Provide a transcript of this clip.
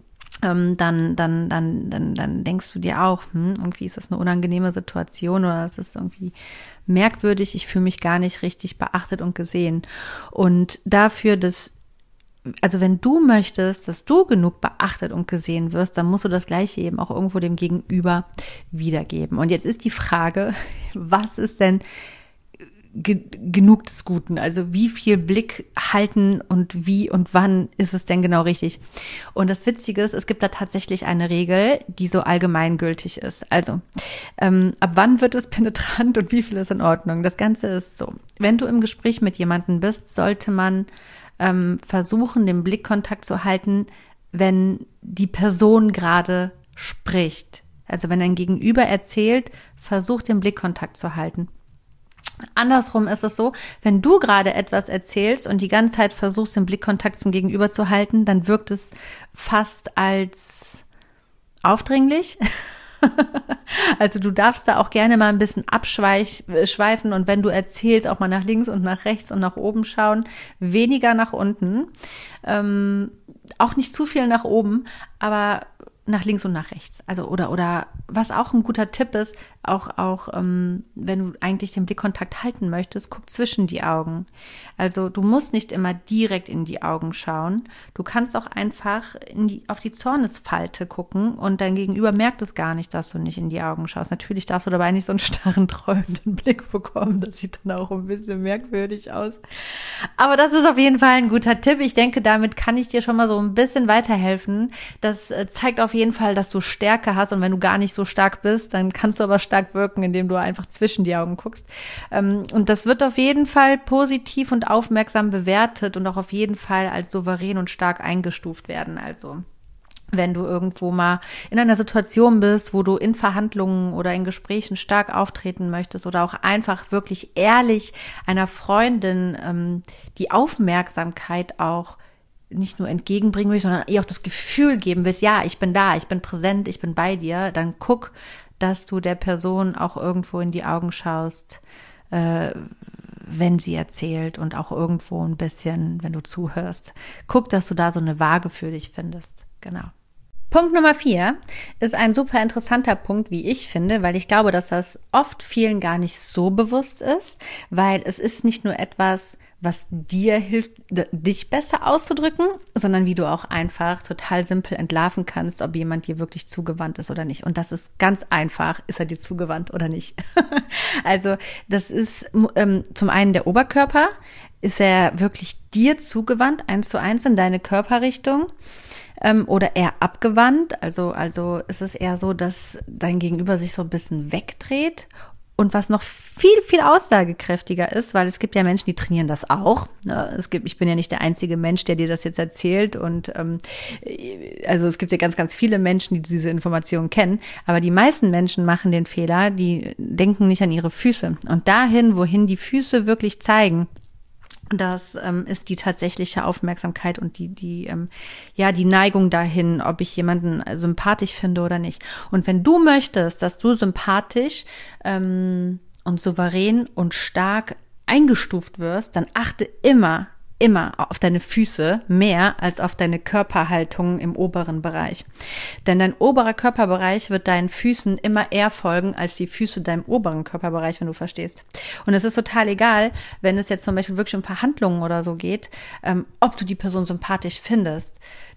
dann, dann, dann, dann, dann denkst du dir auch, hm, irgendwie ist das eine unangenehme Situation oder es ist irgendwie merkwürdig, ich fühle mich gar nicht richtig beachtet und gesehen. Und dafür, dass also wenn du möchtest, dass du genug beachtet und gesehen wirst, dann musst du das Gleiche eben auch irgendwo dem Gegenüber wiedergeben. Und jetzt ist die Frage, was ist denn ge genug des Guten? Also wie viel Blick halten und wie und wann ist es denn genau richtig? Und das Witzige ist, es gibt da tatsächlich eine Regel, die so allgemeingültig ist. Also ähm, ab wann wird es penetrant und wie viel ist in Ordnung? Das Ganze ist so. Wenn du im Gespräch mit jemandem bist, sollte man ähm, versuchen, den Blickkontakt zu halten, wenn die Person gerade spricht. Also wenn ein Gegenüber erzählt, versuch den Blickkontakt zu halten. Andersrum ist es so, wenn du gerade etwas erzählst und die ganze Zeit versuchst, den Blickkontakt zum Gegenüber zu halten, dann wirkt es fast als aufdringlich. also du darfst da auch gerne mal ein bisschen abschweifen und wenn du erzählst, auch mal nach links und nach rechts und nach oben schauen, weniger nach unten. Ähm, auch nicht zu viel nach oben, aber nach links und nach rechts. Also oder oder was auch ein guter Tipp ist, auch auch ähm, wenn du eigentlich den Blickkontakt halten möchtest, guck zwischen die Augen. Also du musst nicht immer direkt in die Augen schauen. Du kannst auch einfach in die auf die Zornesfalte gucken und dein Gegenüber merkt es gar nicht, dass du nicht in die Augen schaust. Natürlich darfst du dabei nicht so einen starren träumenden Blick bekommen. Das sieht dann auch ein bisschen merkwürdig aus. Aber das ist auf jeden Fall ein guter Tipp. Ich denke, damit kann ich dir schon mal so ein bisschen weiterhelfen. Das äh, zeigt auf jeden Fall, dass du Stärke hast und wenn du gar nicht so stark bist, dann kannst du aber stark wirken, indem du einfach zwischen die Augen guckst. Ähm, und das wird auf jeden Fall positiv und aufmerksam bewertet und auch auf jeden Fall als souverän und stark eingestuft werden. Also wenn du irgendwo mal in einer Situation bist, wo du in Verhandlungen oder in Gesprächen stark auftreten möchtest oder auch einfach wirklich ehrlich einer Freundin ähm, die Aufmerksamkeit auch nicht nur entgegenbringen willst, sondern ihr auch das Gefühl geben willst, ja, ich bin da, ich bin präsent, ich bin bei dir, dann guck, dass du der Person auch irgendwo in die Augen schaust, äh, wenn sie erzählt und auch irgendwo ein bisschen, wenn du zuhörst. Guck, dass du da so eine Waage für dich findest. Genau. Punkt Nummer vier ist ein super interessanter Punkt, wie ich finde, weil ich glaube, dass das oft vielen gar nicht so bewusst ist, weil es ist nicht nur etwas, was dir hilft, dich besser auszudrücken, sondern wie du auch einfach total simpel entlarven kannst, ob jemand dir wirklich zugewandt ist oder nicht. Und das ist ganz einfach, ist er dir zugewandt oder nicht. also das ist ähm, zum einen der Oberkörper, ist er wirklich dir zugewandt, eins zu eins in deine Körperrichtung ähm, oder eher abgewandt. Also, also ist es eher so, dass dein Gegenüber sich so ein bisschen wegdreht und was noch viel, viel aussagekräftiger ist, weil es gibt ja Menschen, die trainieren das auch. Ne? Es gibt, ich bin ja nicht der einzige Mensch, der dir das jetzt erzählt. Und ähm, also es gibt ja ganz, ganz viele Menschen, die diese Informationen kennen. Aber die meisten Menschen machen den Fehler, die denken nicht an ihre Füße. Und dahin, wohin die Füße wirklich zeigen, das ähm, ist die tatsächliche Aufmerksamkeit und die, die, ähm, ja, die Neigung dahin, ob ich jemanden sympathisch finde oder nicht. Und wenn du möchtest, dass du sympathisch ähm, und souverän und stark eingestuft wirst, dann achte immer immer auf deine Füße mehr als auf deine Körperhaltung im oberen Bereich. Denn dein oberer Körperbereich wird deinen Füßen immer eher folgen als die Füße deinem oberen Körperbereich, wenn du verstehst. Und es ist total egal, wenn es jetzt zum Beispiel wirklich um Verhandlungen oder so geht, ähm, ob du die Person sympathisch findest.